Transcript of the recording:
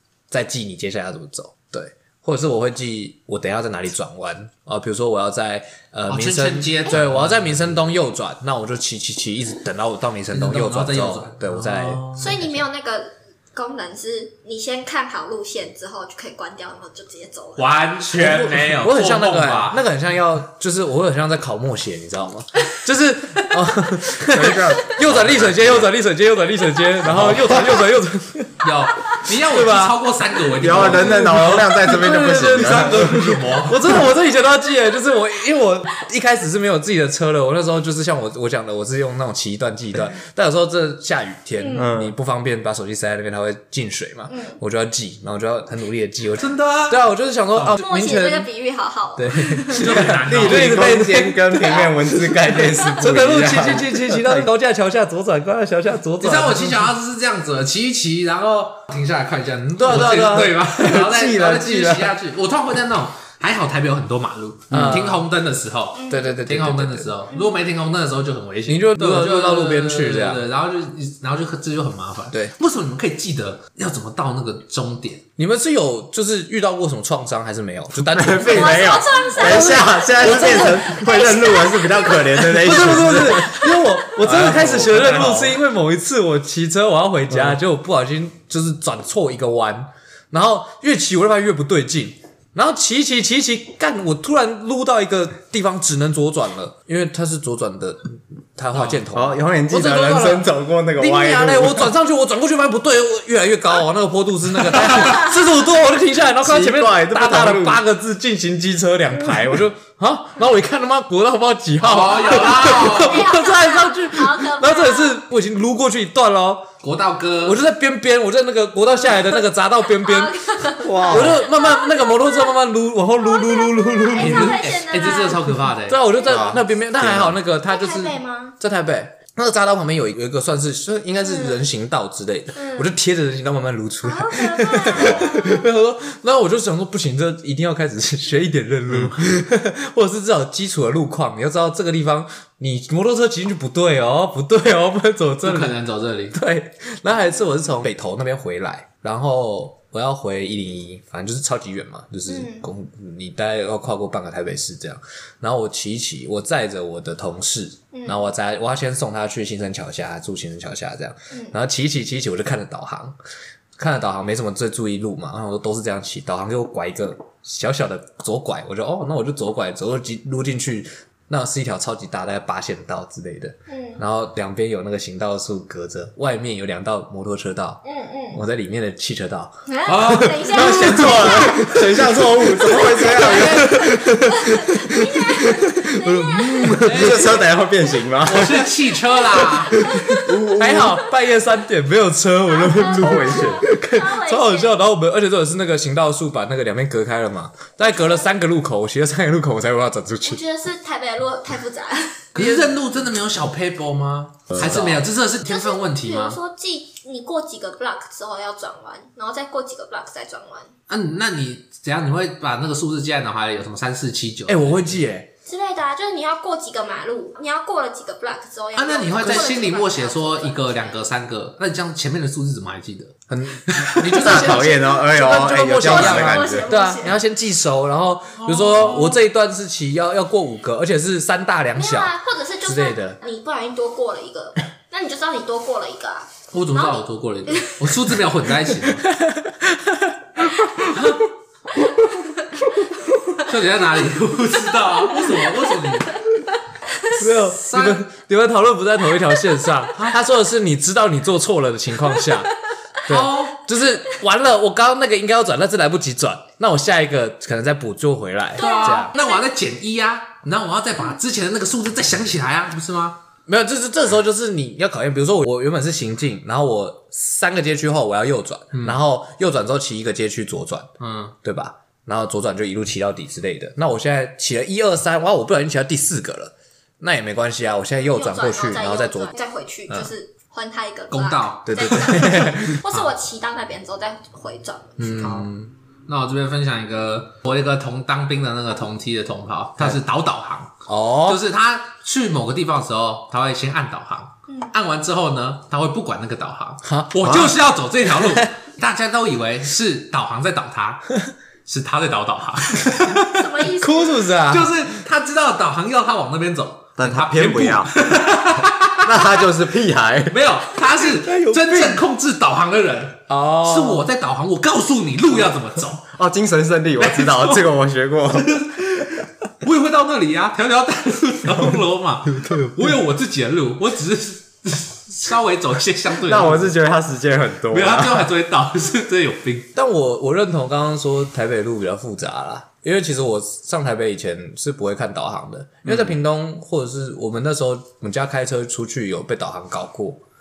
再记你接下来要怎么走。对，或者是我会记我等一下在哪里转弯啊，比如说我要在呃哦民圈生圈街对我要在民生东右转，那我就骑骑骑一直等到我到民生东右转之一直等到后再右转，对我再来哦所以你没有那个功能是你先看好路线之后就可以关掉，然后就直接走了。完全没有，我很像那个做梦欸、吧那个很像要，就是我会很像在考默写，你知道吗？ 就是 哦，有一个 右转立水街，右转立水街，右转立水街，然后右转右转右转，有，你要我对记吧超过三个，我一定然后人的脑容量在这边就不 对对行对三了。什 么？我真的，我这以前都要记得，哎就是我，因为我一开始是没有自己的车的，我那时候就是像我我讲的，我是用那种骑一段记一段。但有时候这下雨天，嗯你不方便把手机塞在那边，它会进水嘛，嗯我就要记，然后我就要很努力的记。我真的啊，对啊，我就是想说啊，默明写这个权比喻好好哦，对，就很难你哦。对立体空间跟平面文字概念是不一样 真的路骑骑骑骑骑到高架桥下左转，高架桥下左转。你知道我骑脚踏车是这样子的，骑一骑，然后停下来看一下，嗯对啊对啊我这对啊对吧？ 然后再记了然后再继续记了骑下去。我通常会在那种还好台北有很多马路，嗯停红灯的时候，对对对，对停红灯的嗯对时候，如果没停红灯的时候就很危险，你就啊对我就到路边去这样对对对然后就然后就这就很麻烦。对，为什么你们可以记得要怎么到那个终点？你们是有就是遇到过什么创伤还是没有？就单纯并没有我手上。是等一下，现在是变成会认路人是比较可怜的那一不群是。不是不是，因为我我真的开始学认路，是因为某一次我骑车我要回家，结果不小心就是转错一个弯，然后越骑我就发现越不对劲，然后骑一骑骑一骑，干我突然撸到一个地方只能左转了，因为它是左转的，它画箭头。好，永远记我得整个人乱生走过那个 你歪娘嘞！路啊我。转上去，我转过去发现不对，我越来越高哦，那个坡度是那个四十五度，哦我就停下来，然后看到前面奇怪这不大大同的路八个字“进行机车”两排，我就啊，然后我一看他妈国道不知道几号啊，哦，有啦，哎呀 我再上去好可怕。然后这也是我已经撸过去一段喽，国道哥，我就在边边，我在那个国道下来的那个匝道边 边，哇我就慢慢那个摩托车慢慢撸，往后撸撸撸撸撸撸。哎这哎，这哎超危险的啦真的超可怕的。对啊，我就在那边边，但还啊好那个他就是在台北吗嗯在台北那个匝道旁边有一有一个算是是应该是人行道之类的，我就贴着人行道慢慢撸出来。好可怕哦！然后说，然后 我就想说，不行，这一定要开始 学一点认路，嗯 或者是至少基础的路况，你要知道这个地方你摩托车骑进去不对哦，不对哦， 不能走这不里可。能走这里。对，然后还有一次我是从北投那边回来，然后我要回一零一，反正就是超级远嘛，就是公、你大概要跨过半个台北市这样。然后我骑一骑，我载着我的同事，嗯然后我载我要先送他去新生桥下住新生桥下这样，嗯然后骑一骑骑一骑，我就看着导航，看着导航没什么最注意路嘛，然后我都是这样骑，导航给我拐一个小小的左拐，我就哦，那我就左拐，左进路进去，那是一条超级大，大概八线道之类的，嗯，然后两边有那个行道树隔着，外面有两道摩托车道，嗯嗯，我在里面的汽车道，啊等一下，他们选错了，选项错误，怎么会这样？ 嗯 这车等下会变形吗？我是汽车 啦，还好半夜三点没有车，我啊就超危 险！超 超危险好笑。然后我们而且这也是那个行道树把那个两边隔开了嘛，大概隔了三个路口，我骑了三个路口我才把它转出我去。觉得是台北的路太复杂 了。可是认路真的没有小 paper 吗？还是没有？这真的是天分问题比如吗？说，记你过几个 block 之后要转弯，然后再过几个 block 再转弯啊，那你怎样？你会把那个数字记在脑海里？有什么三四七九？哎、我会记哎、之类的啊。就是你要过几个马路，你要过了几个 block 之后要。啊，那你会在心里默写说一个、两个。个、三个？那你这样前面的数字怎么还记得？很，你就是大先 讨厌 哦，哎呦，哎，有这样子的感觉。对啊，你要先记熟，然哦后比如说我这一段是骑要要过五个，而且是三大两没有小，啊，或者是就之类的算你不小心多过了 一个，那你就知道你多过了一个啊。我怎么知道我多过了一个？我数字没有混在一起吗。 到底在哪里？我不知道啊，为什么？为什么你？ 没有，你们你们讨论不在同一条线上。他说的是你知道你做错了的情况 下，对，哦就是完了，我刚刚那个应该要转，但是来不及转，那我下一个可能再补救回来。对啊这样那我要再减一啊，然后我要再把之前的那个数字再想起来啊，不是吗？没有，就是这时候就是你要考验，比如说我我原本是行进，然后我三个街区后我要右转，然后右转之后骑一个街区左转，嗯，对吧？然后左转就一路骑到底之类的。那我现在骑了一二三，哇，我不小心骑到第四个了，那也没关系啊，我现在右右转过去，然然后后再再左右转再回去，就是还他一个 block，嗯公道对对 再转或是我骑到那边之后再回转。好，那我这边分享一个，我一个同当兵的那个同梯的同袍，他是导导航，哦，就是他去某个地方的时候，他会先按导航，按完之后呢，他会不管那个导航哈，我就是要走这条路。 大家都以为是导航在导 他，是他在导导航，什么意思？哭是不是啊？就是他知道导航要他往那边走，但他他偏不不要， 那他就是屁孩。没有，他 是有病真正控制导航的人，哦是我在导航，我告诉你路要怎么走，哦，精神胜利，我知 道这个我学过。我也会到那里呀、条条大路通罗 马，我有我自己的路，我只是稍微走一些相对的路。那我是觉得他时间很多没有，他啊，最后还是会到，是真的有病。但我我认同刚刚说台北路比较复杂啦，因为其实我上台北以前是不会看导航的，因为在屏东或者是我们那时候我们家开车出去有被导航搞过，